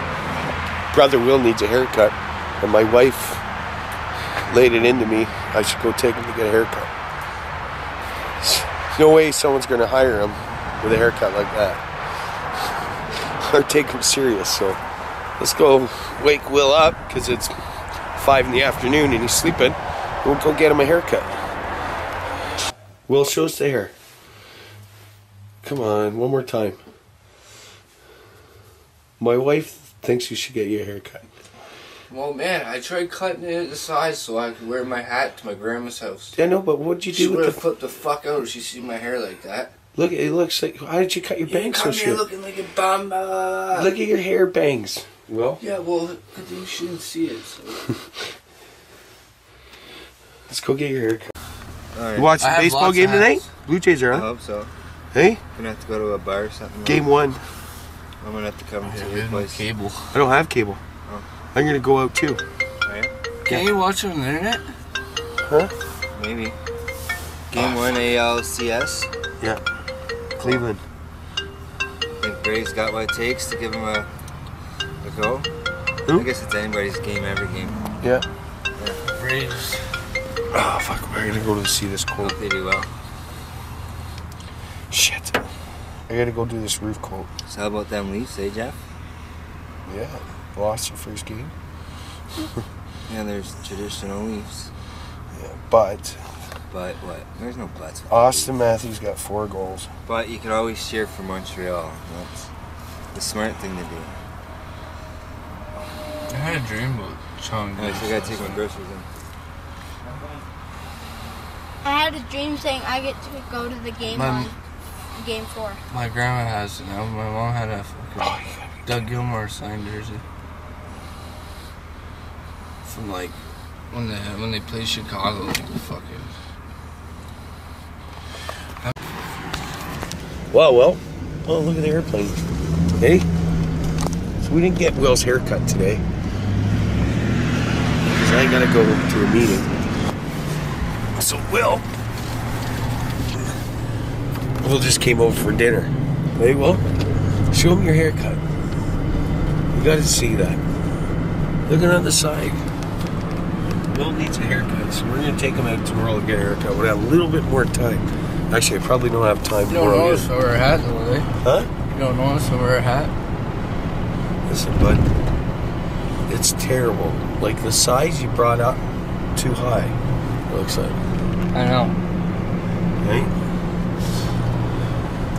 Brother Will needs a haircut, and my wife laid it into me. I should go take him to get a haircut. There's no way someone's going to hire him with a haircut like that, or take him serious. So let's go wake Will up because it's five in the afternoon and he's sleeping. We'll go get him a haircut. Will, show us the hair. Come on, one more time. My wife thinks you should get your a haircut. Well, man, I tried cutting it at the size so I could wear my hat to my grandma's house. I know, but what'd you She do would with have the? flipped the fuck out if she seen my hair like that. Look, it looks like. How did you cut your bangs so Come here short? looking like a bum. uh. Look at your hair bangs. Well, Yeah, well, good thing she didn't see it. So. let's go get your haircut. Alright. You watch the baseball game tonight? Blue Jays are on. I on. hope so. Hey, Gonna have to go to a bar or something. game one. I'm gonna have to come to your place. cable. I don't have cable. Oh. I'm gonna go out too. Oh, yeah? Can you watch on the internet? Huh? Maybe. Ah. Game one ALCS. Yeah. Cleveland. I think Braves got what it takes to give him a, a go. Who? I guess it's anybody's game every game. Yeah. Braves. Oh fuck, we're gonna go to see this quote. Hope they do well. Shit. I gotta go do this roof coat. So how about them Leafs, eh, Jeff? Yeah. Lost your first game. Yeah, there's traditional Leafs. Yeah. But But what? There's no buts. Auston Leafs. Matthews got four goals. But you could always cheer for Montreal. That's the smart thing to do. I had a dream about Chong. I still gotta take my groceries in. I had a dream saying I get to go to the game My- on game four. My grandma has it now. My mom had a fucking Doug Gilmour signed jersey. From like when they when they played Chicago, like fucking. Well, well. Oh, look at the airplane. Hey? So we didn't get Will's haircut today. Because I gotta go to a meeting. So Will. Will just came over for dinner. Hey, Will. Show him your haircut. You gotta see that. Look at on the side. Will needs a haircut, so we're gonna take him out tomorrow to get a haircut. We'll have a little bit more time. Actually, I probably don't have time You don't tomorrow. notice either. Wear a hat though, eh? Huh? You don't notice I wear a hat? Listen, bud, it's terrible. Like the size you brought up too high. It looks like, I know. right?